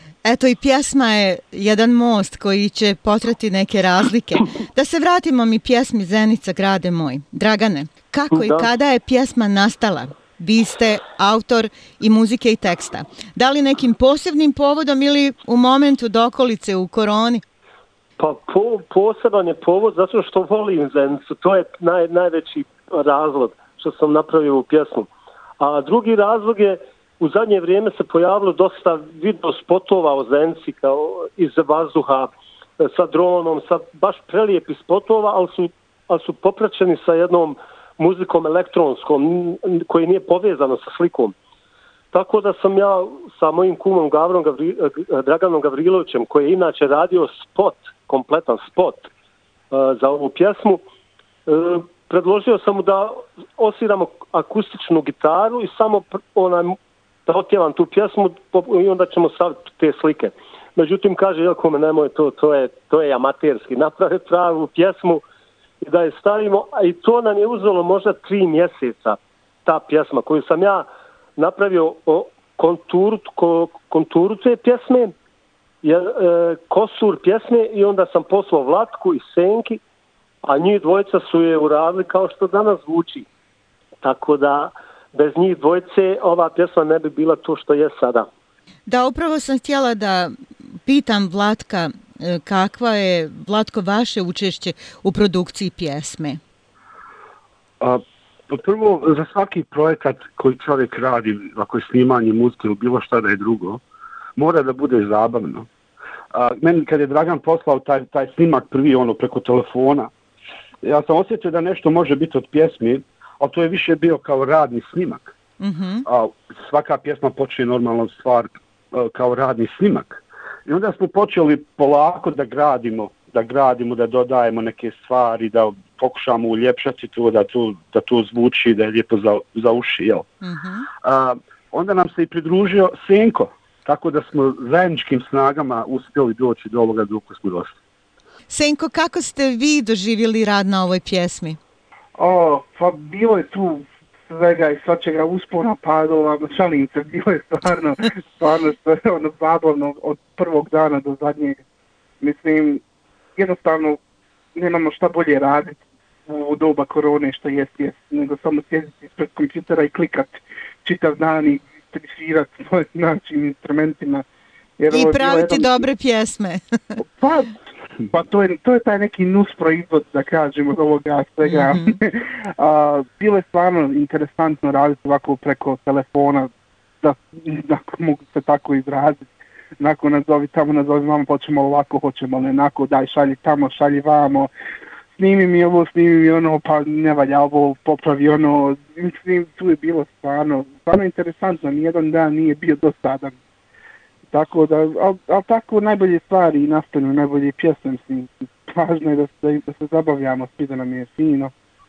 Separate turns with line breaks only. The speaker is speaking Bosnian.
Eto i pjesma je jedan most koji će potrati neke razlike. Da se vratimo mi pjesmi Zenica grade moj. Dragane, kako da. i kada je pjesma nastala? Vi ste autor i muzike i teksta. Da li nekim posebnim povodom ili u momentu dokolice u koroni?
Pa po, poseban je povod zato što volim Zenicu. To je naj, najveći razlog što sam napravio u pjesmu. A drugi razlog je u zadnje vrijeme se pojavilo dosta video spotova o Zenici kao iz vazduha e, sa dronom, sa baš prelijepi spotova, ali su, ali su popraćeni sa jednom uh, muzikom elektronskom koji nije povezano sa slikom. Tako da sam ja sa mojim kumom Gavrom Gavri, eh, eh, Draganom Gavrilovićem koji je inače radio spot, kompletan spot uh, za ovu pjesmu, uh, predložio sam mu da osviramo akustičnu gitaru i samo onaj, da otjevam tu pjesmu i onda ćemo staviti te slike. Međutim, kaže, jako me nemoj, to, to, je, to je amaterski, naprave pravu pjesmu, i da je stavimo, a i to nam je uzelo možda tri mjeseca, ta pjesma koju sam ja napravio o konturu, ko, konturu te pjesme, je, e, kosur pjesme i onda sam poslao Vlatku i Senki, a njih dvojica su je uradili kao što danas zvuči. Tako da bez njih dvojice ova pjesma ne bi bila to što je sada.
Da, upravo sam htjela da pitam Vlatka kakva je, Vlatko, vaše učešće u produkciji pjesme?
A, pa prvo, za svaki projekat koji čovjek radi, ako je snimanje muzike ili bilo šta da je drugo, mora da bude zabavno. A, meni kad je Dragan poslao taj, taj snimak prvi ono preko telefona, ja sam osjetio da nešto može biti od pjesmi, ali to je više bio kao radni snimak.
Mhm.
A svaka pjesma počne normalno stvar e, kao radni snimak. I onda smo počeli polako da gradimo, da gradimo, da dodajemo neke stvari, da pokušamo uljepšati to, da to, da to zvuči, da je lijepo za, za uši, jel?
Mhm.
A, onda nam se i pridružio Senko, tako da smo zajedničkim snagama uspjeli doći do ovoga dok smo došli.
Senko, kako ste vi doživjeli rad na ovoj pjesmi?
O, pa bilo je tu svega i svačega uspona padova, šalim se, bilo je stvarno, stvarno sve ono zabavno od prvog dana do zadnjeg. Mislim, jednostavno nemamo šta bolje raditi u doba korone što jest, jest, nego samo sjediti ispred kompjutera i klikat čitav dan i svirat svoj način instrumentima. Jer
I praviti
jedan-
dobre pjesme.
Pa, pa to, je, to je taj neki nus proizvod, da kažem, od ovoga svega.
Mhm.
A, bilo je stvarno interesantno raditi ovako preko telefona, da, da mogu se tako izraziti. Nakon nazovi tamo, nazovi vamo, počemo ovako, hoćemo li onako, daj šalji tamo, šalji vamo, snimi mi ovo, snimi mi ono, pa ne valja ovo, popravi ono, mislim, tu je bilo stvarno, stvarno interesantno, nijedan dan nije bio dosadan. Tako da, ali al tako najbolje stvari i nastanu, najbolje pjesme, mislim, važno je da, se- da se zabavljamo, svi da nam je fino,